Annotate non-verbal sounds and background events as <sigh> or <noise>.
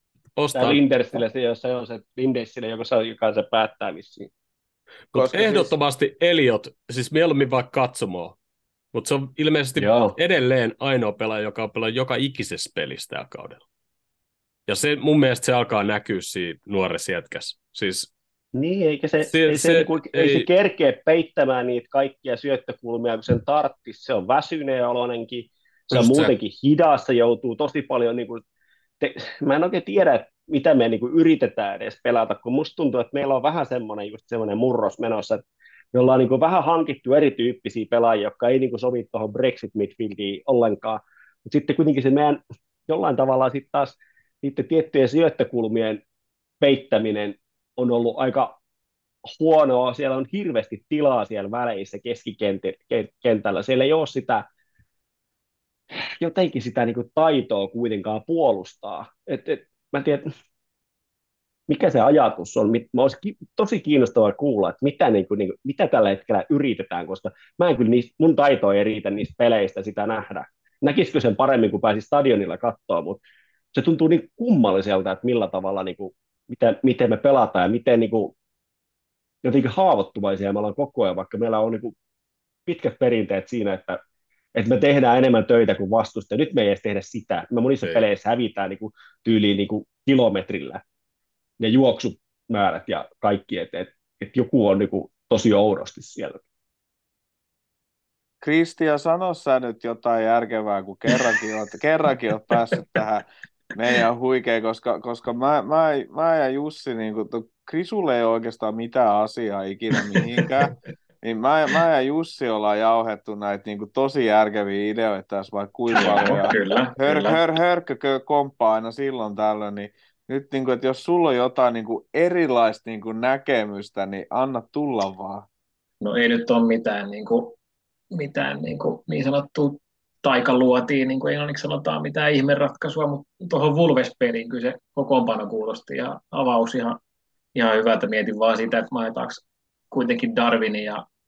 tai ostan. Lindersille, se, jos se on se Lindersille, joka se, joka se päättää vissiin. Koska siis- ehdottomasti Eliot, siis mieluummin vaikka katsomoa. Mutta se on ilmeisesti Joo. edelleen ainoa pelaaja, joka on pelannut joka ikisessä pelissä tällä kaudella. Ja se, mun mielestä se alkaa näkyä siinä nuoressa jätkässä. Siis Niin, eikä se, Se- ei, se, se- niinku, ei, ei- se kerkeä peittämään niitä kaikkia syöttökulmia, kun sen tarttis. Se on väsyneen olonenkin, se on Just se. muutenkin hidas, se joutuu tosi paljon, niinku, te, mä en oikein tiedä, mitä me niinku yritetään edes pelata, kun musta tuntuu, että meillä on vähän semmoinen just semmoinen murros menossa, että me ollaan niinku vähän hankittu erityyppisiä pelaajia, jotka ei niinku sovi tuohon Brexit midfieldiin ollenkaan, mutta sitten kuitenkin se meidän jollain tavalla sitten taas niiden tiettyjen syöttökulmien peittäminen on ollut aika huonoa. Siellä on hirveästi tilaa siellä väleissä keskikentällä. Siellä ei ole sitä jotenkin sitä niin kuin taitoa kuitenkaan puolustaa. Et, et, mä en tiedä, mikä se ajatus on. Mä olisi ki- tosi kiinnostavaa kuulla, että mitä, niin kuin, niin kuin, mitä tällä hetkellä yritetään, koska mä en kyllä niistä, mun taito ei riitä niistä peleistä sitä nähdä. Näkisikö sen paremmin, kun pääsi stadionilla katsoa, mutta se tuntuu niin kummalliselta, että millä tavalla, niin kuin, miten, miten me pelataan ja miten niin kuin, jotenkin haavoittuvaisia me ollaan koko ajan, vaikka meillä on niin kuin, pitkät perinteet siinä, että, että me tehdään enemmän töitä kuin vastusta. Nyt me ei edes tehdä sitä. Me monissa Ei. peleissä hävitään niin kuin, tyyliin niin kuin, kilometrillä ne juoksumäärät ja kaikki, että et, et joku on niin kuin, tosi oudosti siellä. Kristian, sano sä nyt jotain järkevää, kun kerrankin oot, kerrankin oot päässyt tähän meidän huikeen, koska, koska mä, mä, mä ja Jussi, niin kun, Krisulle ei oikeastaan mitään asiaa ikinä mihinkään, <laughs> niin mä, mä ja Jussi ollaan jauhettu näitä niin kuin, tosi järkeviä ideoita tässä vaikka kuinka paljon. Kyllä, hör, kyllä. hör, hörkkökö komppaa aina silloin tällöin, niin nyt niin kuin, että jos sulla on jotain niin kuin, erilaista niin kuin, näkemystä, niin anna tulla vaan. No ei nyt ole mitään niin, kuin, mitään niin, kuin, niin sanottua taikaluotiin, niin kuin englanniksi sanotaan, mitään ihmeratkaisua, mutta tuohon Vulves-peliin kyllä se kokoonpano kuulosti ja avaus ihan, ihan hyvältä. Mietin vaan sitä, että maetaanko kuitenkin Darwinin ja,